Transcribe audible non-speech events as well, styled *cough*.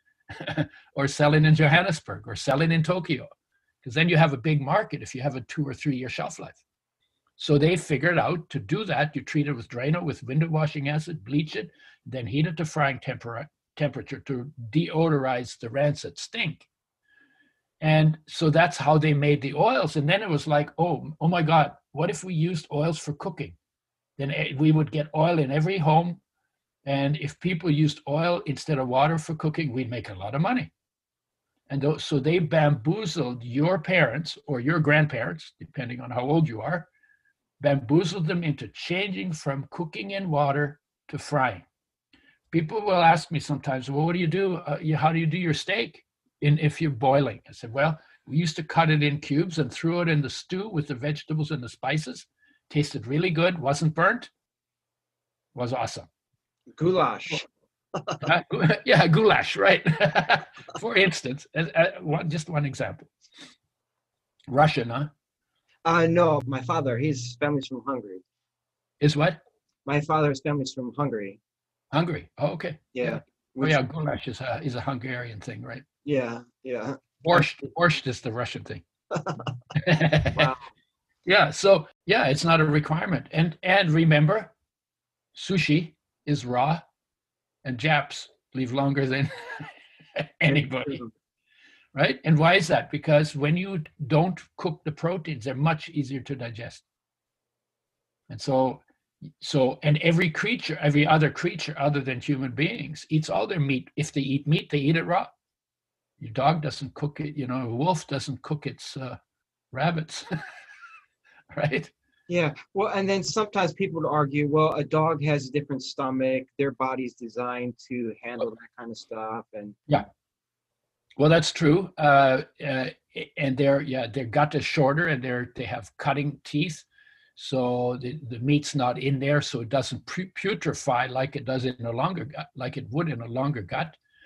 *laughs* or sell it in Johannesburg or sell it in Tokyo because then you have a big market if you have a two or three year shelf life. So they figured out to do that, you treat it with Drano with window washing acid, bleach it, then heat it to frying tempera- temperature to deodorize the rancid stink. And so that's how they made the oils. And then it was like, oh, oh my God, what if we used oils for cooking? Then eh, we would get oil in every home. And if people used oil instead of water for cooking, we'd make a lot of money. And so they bamboozled your parents or your grandparents, depending on how old you are, bamboozled them into changing from cooking in water to frying. People will ask me sometimes, well, what do you do? Uh, you, how do you do your steak in, if you're boiling? I said, well, we used to cut it in cubes and threw it in the stew with the vegetables and the spices. Tasted really good, wasn't burnt, was awesome. Goulash. uh, *laughs* yeah, goulash, right. *laughs* For instance, uh, one, just one example. Russian, huh? Uh, no, my father, his family's from Hungary. Is what? My father's family's from Hungary. Hungary. Oh, okay. Yeah. yeah. Oh, yeah, goulash is a, is a Hungarian thing, right? Yeah, yeah. Borscht, borscht is the Russian thing. wow. *laughs* *laughs* Yeah, so yeah, it's not a requirement. And and remember, sushi is raw, and Japs leave longer than *laughs* anybody right? And why is that? Because when you don't cook the proteins, they're much easier to digest. And so, so, and every creature, every other creature other than human beings eats all their meat. If they eat meat, they eat it raw. Your dog doesn't cook it, you know, a wolf doesn't cook its uh, rabbits, *laughs* right? Yeah. Well, and then sometimes people would argue, well, a dog has a different stomach, their body's designed to handle that kind of stuff. And yeah, well, that's true. Uh, uh, and their yeah, their gut is shorter, and they're they have cutting teeth, so the, the meat's not in there, so it doesn't putrefy like it does in a longer gut, like it would in a longer gut.